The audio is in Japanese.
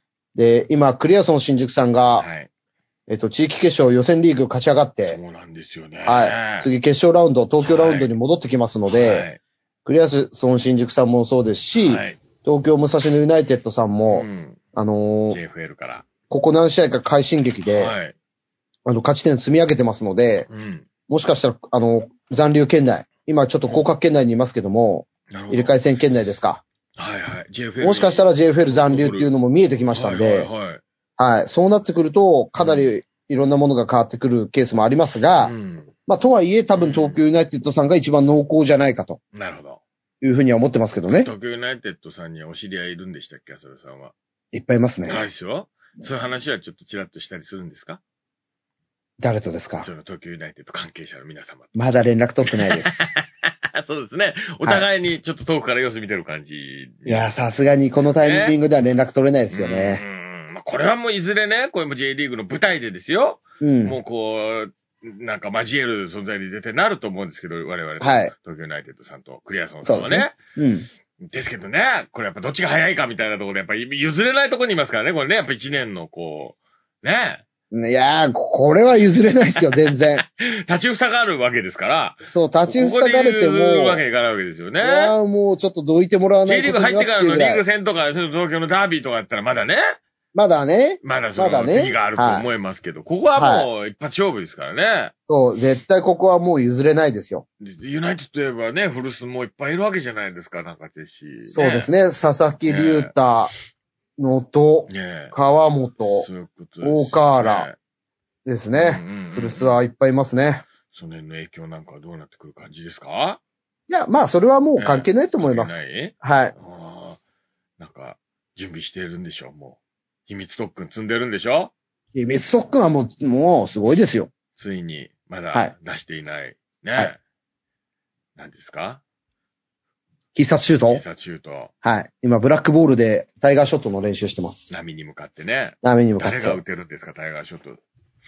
で、今、クリアソン新宿さんが、はい。えっ、と、地域決勝予選リーグ勝ち上がって、そうなんですよね。はい。次、決勝ラウンド、東京ラウンドに戻ってきますので、クリアソン新宿さんもそうですはい、し、はい。東京武蔵野ユナイテッドさんうも、ん。あのー JFL から。ここ何試合か快進撃で、はい。あの、勝ち点積み上げてますので、うん。もしかしたら、あの、残留圏内、今ちょっと降格圏内にいますけども、なるほど。入れ替え戦圏内ですか。はいはい。JFL。もしかしたら JFL 残留っていうのも見えてきましたんはいで、はいはい、そうなってくると、かなりいろんなものが変わってくるケースもありますはい。うが、ん。まあ、とはいえ多分東京ユナイテッドさんが一番濃厚じゃないかとなるほど。いうふうには思ってますけどね。東京ユナイテッドさんにはお知り合いいるんでしたっけ、浅田さんは。いっぱいいますないでね。しょそういう話はちょっとちらっとしたりするんですか誰とですかその東京ユナイテッド関係者の皆 様と。まだ連絡取ってない です。そうですね。お互いにちょっと遠くから様子見てる感じ。いやー、さすがにこのタイミングでは連絡取れないですよね。うん。まあ、これはもういずれね、これも J リーグの舞台でですよ。うん。もうこう、なんか交える存在に絶対なると思うんですけど、我々と。はい東京ユナイテッドさんとクリアソンさんはそうね。うん。ですけどね、これやっぱどっちが早いかみたいなところで、やっぱ譲れないところにいますからね、これね、やっぱ一年のこう、ね、いやー、これは譲れないですよ、全然。立ちふさがあるわけですから、そう、立ちふさがれてここで譲るわけも、にいかないわけですよいやね。ーもうちょっとどいてもらわない J リーグと入ってからのリーグ戦とか、その東京のダービーとかだったらまだね、まだね、まだそのまだね次があると思いますけど、ここはもう一発勝負ですからね。そう、絶対ここはもう譲れないですよ。ユナイテッドといえばね、古巣もいっぱいいるわけじゃないですか、中手氏、そうですね。ね、佐々木隆太、野戸、ねえ。川本そういうこと大河原ですね。ね古巣。はいっぱいいますね。その辺の影響なんかはどうなってくる感じですかいや、まあ、それはもう関係ないと思いまなす。いはい。あーなんか、準備してるんでしょもう。秘密特訓積んでるんでしょミストックンはもう、もうすごいですよ。ついに、まはだい出していない。ね。はい何ですか必殺シュート実。際中とはい。今、ブラックボールでタイガーショットの練習してます。波に向かってね。波に向かっ誰が打て。てるんですかタイガーショット。